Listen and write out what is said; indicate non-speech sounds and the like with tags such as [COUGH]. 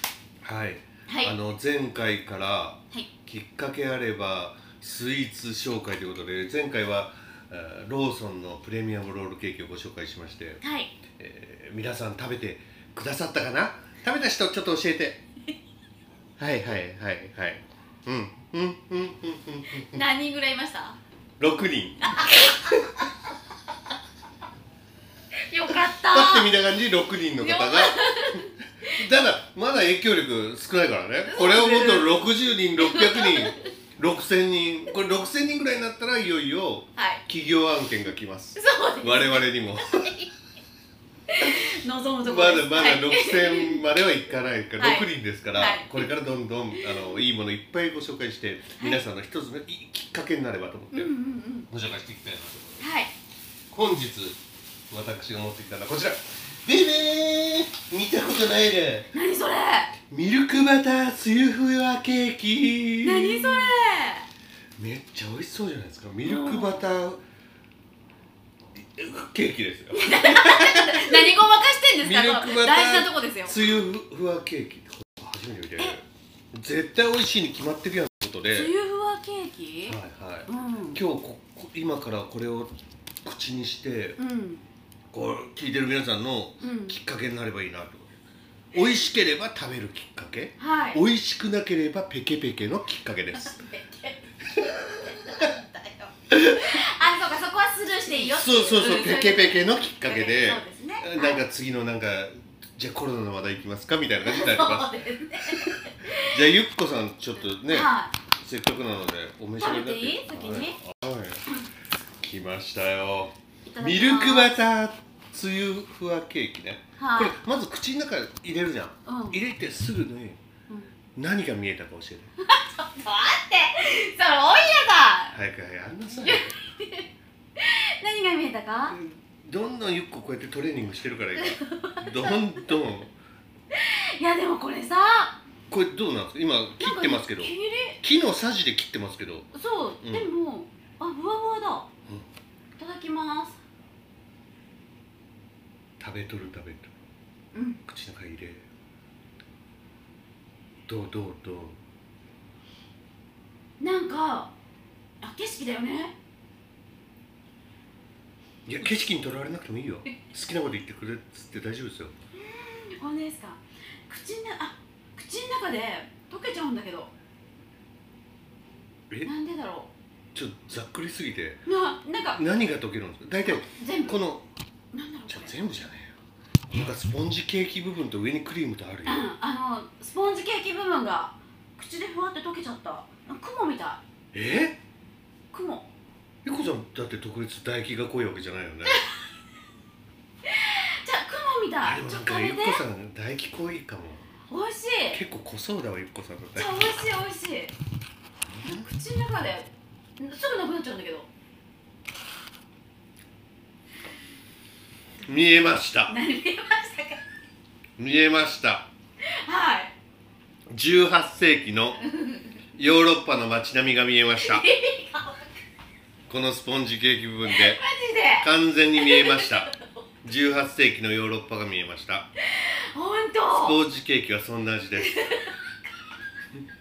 はい、はいあの前回からはいきっかけあればスイーツ紹介ということで前回はえーローソンのプレミアムロールケーキをご紹介しまして、はいえー皆さん食べてくださったかな食べた人ちょっと教え [LAUGHS] てはいはいはいはいうんうんうんうんうん何人ぐらいいました6人 [LAUGHS] よかっパってた見た感じ6人の方 [LAUGHS] がただまだ影響力少ないからねこれをもっと60人600人6000人これ6000人ぐらいになったらいよいよはい企業案件が来ますそう我々にもです望むとこまろだでますだ6000まではいかないから、はい6人ですから、はいこれからどんどんあのいいものいっぱいご紹介して、皆さんの一つのいいきっかけになればと思っうんて、うんうんご紹介していきたいなと思いますはい本日私が持ってきたのはこちらベベー見たことないね何それミルクバターつゆふわケーキ何それめっちゃ美味しそうじゃないですかミルクバターケーキですよ [LAUGHS] 何ごまかしてんですかミこルクバのター大事なとこですよつゆふわケーキって初めて見たよね絶対美味しいに決まってるやんってことで、はついゆふわケーキはい、う今ん日ここ今からこれを口にしてうんこう聞いてる皆さんのうんきっかけになればいいなと思って美味しければ食べるきっかけはい美味しくなければペケペケのきっかけですあそうかそこはスルーしていいよっていそうそうそう、んペケペケのきっかけでそうですねなんか次のなんかじゃあコロナの話題いきますかみたいな感じになりますそうですねじゃあゆっこさんちょっとねはせっかくなのでお召し上がりになって食べていい先にはいはい来ましたよいいただきミますルクバターつゆふわケーキねこはいれまず口の中入れるじゃんうん入れてすぐねうん何が見えたか教えて待ってそれおいやさ早くやんな [LAUGHS] さいん何が見えたかどんどんゆっここうやってトレーニングしてるから今どんどんいやでもこれさこれどうなんですか今切ってますけどなんかね木のさじで切ってますけど切りそう、うんでもあふわふわだ、うんいただきます食べとる食べとるうん口の中入れどうどうどうなんかあ景色だよねいや景色にとらわれなくてもいいよ好きなこと言ってくれっつって大丈夫ですよこれですか口のあ口の中で溶けちゃうんだけどえなんでだろちょっとざっくりすぎてうななんか何が溶けるんですか大体全部このなんだろうじゃこれ全部じゃねえよなんかスポンジケーキ部分と上にクリームとあるうよんあのスポンジケーキ部分が口でふわって溶けちゃったなんか雲みたいえ雲ゆっこさんだって特別唾液が濃いわけじゃないよねじゃあ雲みたあいでもちなょっんとか食べゆてっこさん唾液濃いかも美味しい結構濃そうだわゆっこさんのじゃあ唾美味しい美味し液い口の中ですぐなくなっちゃうんだけど見えましたなりましたか見えましたはい18世紀のヨーロッパの街並みが見えましたこのスポンジケーキ部分でマジで完全に見えました18世紀のヨーロッパが見えました本ス当ポンジケーキはそんな味です